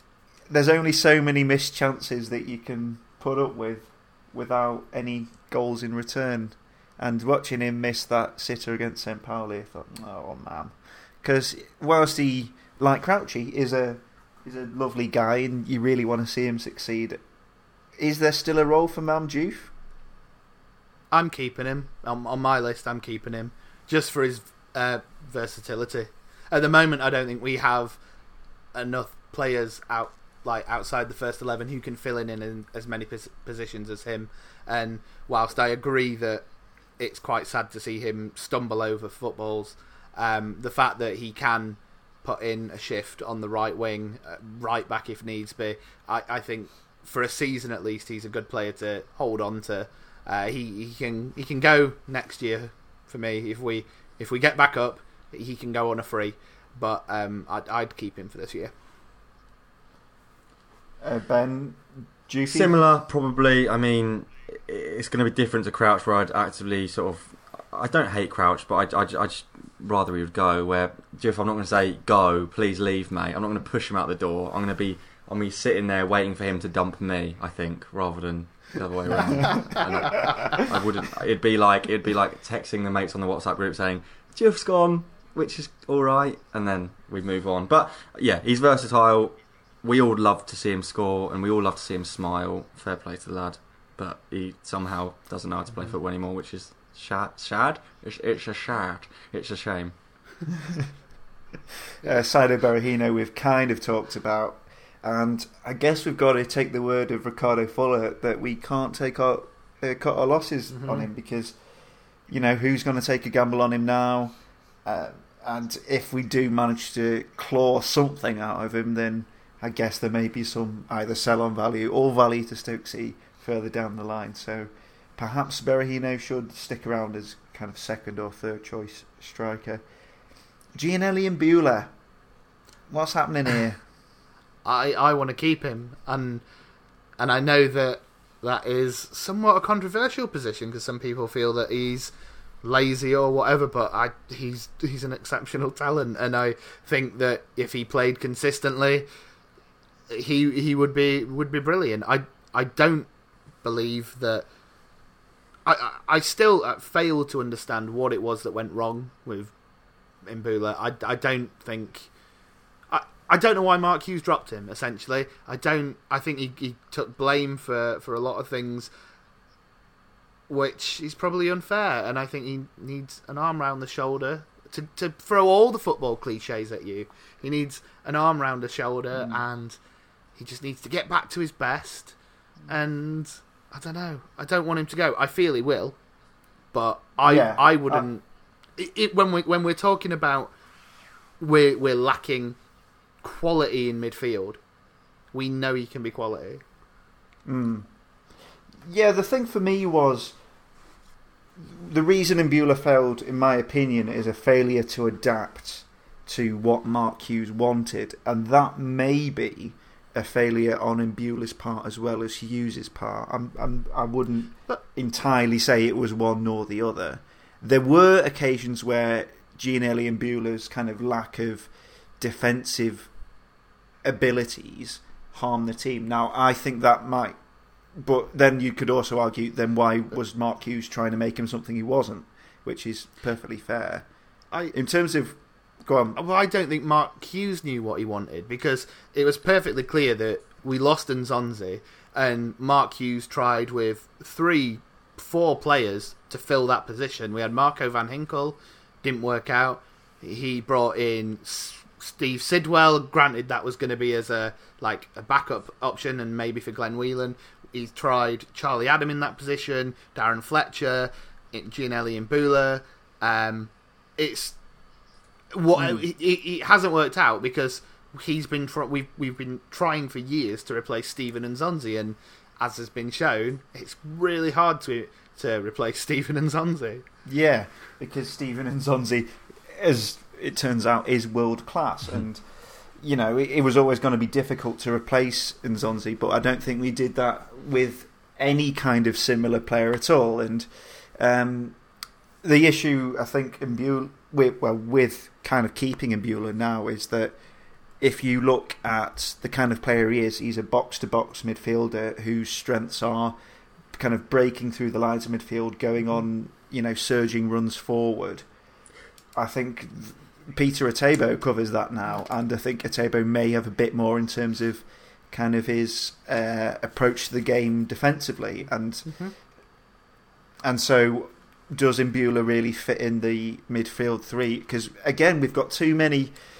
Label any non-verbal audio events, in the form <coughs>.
there's only so many missed chances that you can put up with without any goals in return. And watching him miss that sitter against St. Pauli, I thought, oh, man. Because whilst he, like Crouchy, is a, is a lovely guy and you really want to see him succeed, is there still a role for Mam Diouf? I'm keeping him on, on my list. I'm keeping him just for his uh, versatility. At the moment, I don't think we have enough players out like outside the first eleven who can fill in in as many pos- positions as him. And whilst I agree that it's quite sad to see him stumble over footballs, um, the fact that he can put in a shift on the right wing, uh, right back if needs be, I, I think for a season at least, he's a good player to hold on to. Uh, he he can he can go next year for me if we if we get back up. He can go on a free, but um, I'd, I'd keep him for this year. Uh, ben, Juicy? Similar, probably. I mean, it's going to be different to Crouch, where I'd actively sort of. I don't hate Crouch, but I I I just rather he would go. Where Jeff, I'm not going to say go, please leave, mate. I'm not going to push him out the door. I'm going to be I'm going to be sitting there waiting for him to dump me. I think rather than the other way around. <laughs> I, I wouldn't. It'd be like it'd be like texting the mates on the WhatsApp group saying Jeff's gone, which is all right, and then we move on. But yeah, he's versatile. We all love to see him score, and we all love to see him smile. Fair play to the lad, but he somehow doesn't know how to play mm-hmm. football anymore, which is shad. Shad? It's, it's a shad. It's a shame. <laughs> uh, Saido Berahino we've kind of talked about, and I guess we've got to take the word of Ricardo Fuller that we can't take our uh, cut our losses Mhm. on him because you know who's going to take a gamble on him now, uh, and if we do manage to claw something out of him, then I guess there may be some either sell on value or value to Stoke Stokesy further down the line. So perhaps Berahino should stick around as kind of second or third choice striker. Giannelli Imbula. What's happening <coughs> here? I, I want to keep him, and and I know that that is somewhat a controversial position because some people feel that he's lazy or whatever, but I he's he's an exceptional talent, and I think that if he played consistently, he he would be would be brilliant. I I don't believe that. I I, still uh, fail to understand what it was that went wrong with Imbula. I I don't think. I, I don't know why Mark Hughes dropped him. Essentially, I don't. I think he, he took blame for, for a lot of things which is probably unfair. And I think he needs an arm round the shoulder to, to throw all the football cliches at you. He needs an arm round the shoulder, mm. and he just needs to get back to his best. And I don't know. I don't want him to go. I feel he will, but I yeah, I wouldn't. I... It, it, when we when we're talking about we're we're lacking quality in midfield, we know he can be quality. Mm. Yeah, the thing for me was the reason Imbula failed, in my opinion, is a failure to adapt to what Mark Hughes wanted, and that may be a failure on Imbula's part as well as Hughes's part. I'm, I'm, I wouldn't entirely say it was one nor the other. There were occasions where Giannelli Imbula's kind of lack of defensive abilities harm the team. Now, I think that might but then you could also argue, then why was Mark Hughes trying to make him something he wasn't? Which is perfectly fair. I, in terms of, go on. Well, I don't think Mark Hughes knew what he wanted because it was perfectly clear that we lost Nzonzi and Mark Hughes tried with three, four players to fill that position. We had Marco Van Ginkel, didn't work out. He brought in Steve Sidwell. Granted, that was going to be as a like a backup option and maybe for Glenn Whelan he's tried Charlie Adam in that position, Darren Fletcher, Giannelli Imbula. Um, it's what mm. it, it, hasn't worked out because he's been tr- we've we've been trying for years to replace Steven Nzonzi, and as has been shown, it's really hard to to replace <laughs> Steven Nzonzi. Yeah, because Steven Nzonzi, as it turns out, is world class and you know, it, it was always going to be difficult to replace Nzonzi, but I don't think we did that with any kind of similar player at all. And um, the issue, I think, in with, well, with kind of keeping Imbula now is that if you look at the kind of player he is, he's a box to box midfielder whose strengths are kind of breaking through the lines of midfield, going on, you know, surging runs forward. I think Peter Etebo covers that now, and I think Etebo may have a bit more in terms of kind of his uh, approach to the game defensively, and mm-hmm. and so does Imbula really fit in the midfield three? Because again, we've got too many.